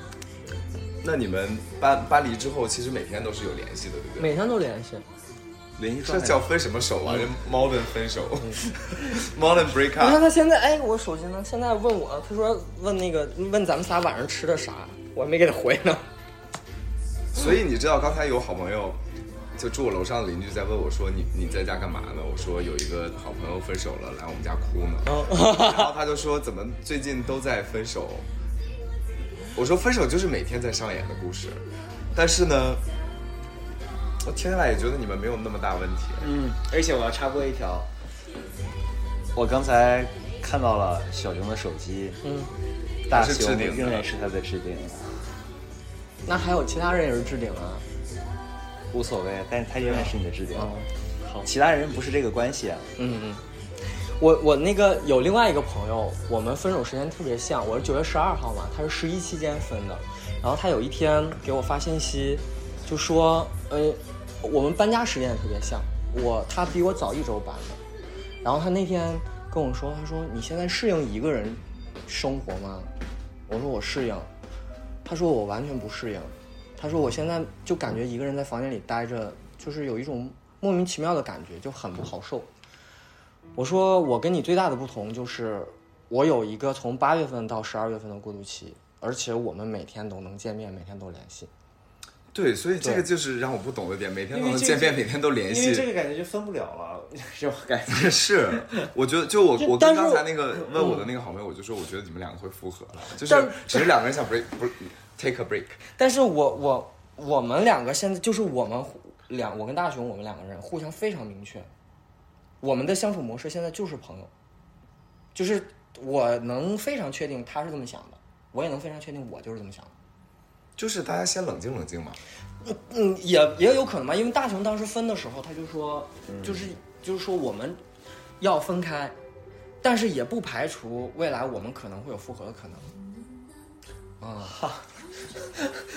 那你们搬搬离之后，其实每天都是有联系的，对不对？每天都联系，联谊这状态叫分什么手嗯啊？这 modern 分手 ，modern break 你看 up。他现在，哎，我手机呢？现在问我，他说问那个问咱们仨晚上吃的啥，我还没给他回呢。所以你知道，刚才有好朋友就住我楼上的邻居在问我说：“你你在家干嘛呢？”我说：“有一个好朋友分手了，来我们家哭呢。”哦 然后他就说：“怎么最近都在分手？”我说：“分手就是每天在上演的故事，但是呢，我听下来也觉得你们没有那么大问题。嗯而且我要插播一条，我刚才看到了小熊的手机，嗯，大还是置熊顶的仍然是他的置顶，那还有其他人也是置顶啊？无所谓，但是他仍然是你的置顶。哦其他人不是这个关系啊，嗯嗯，我我那个有另外一个朋友，我们分手时间特别像，我是九月十二号嘛，他是十一期间分的，然后他有一天给我发信息，就说，呃，我们搬家时间也特别像，我他比我早一周搬的，然后他那天跟我说，他说你现在适应一个人生活吗？我说我适应，他说我完全不适应，他说我现在就感觉一个人在房间里待着，就是有一种莫名其妙的感觉，就很不好受。我说我跟你最大的不同就是，我有一个从八月份到十二月份的过渡期，而且我们每天都能见面，每天都联系。对，所以这个就是让我不懂的点，每天都因能为这见面，个每天都联因为这系。个感觉就分不了了，这种感觉。哎 是，我觉得就我我但跟是刚我嗯才那个问我的那个好朋友，我就说我觉得你们两个会复合了，就是只是两个人想 break 不是 take a break。但是我我我们两个现在就是我们互两我跟大雄我们两个人互相非常明确，我们的相处模式现在就是朋友，就是我能非常确定他是这么想的，我也能非常确定我就是这么想的。就是大家先冷静冷静嘛。嗯，也也有可能吧，因为大雄当时分的时候，他就说，就是就是说我们要分开，但是也不排除未来我们可能会有复合的可能。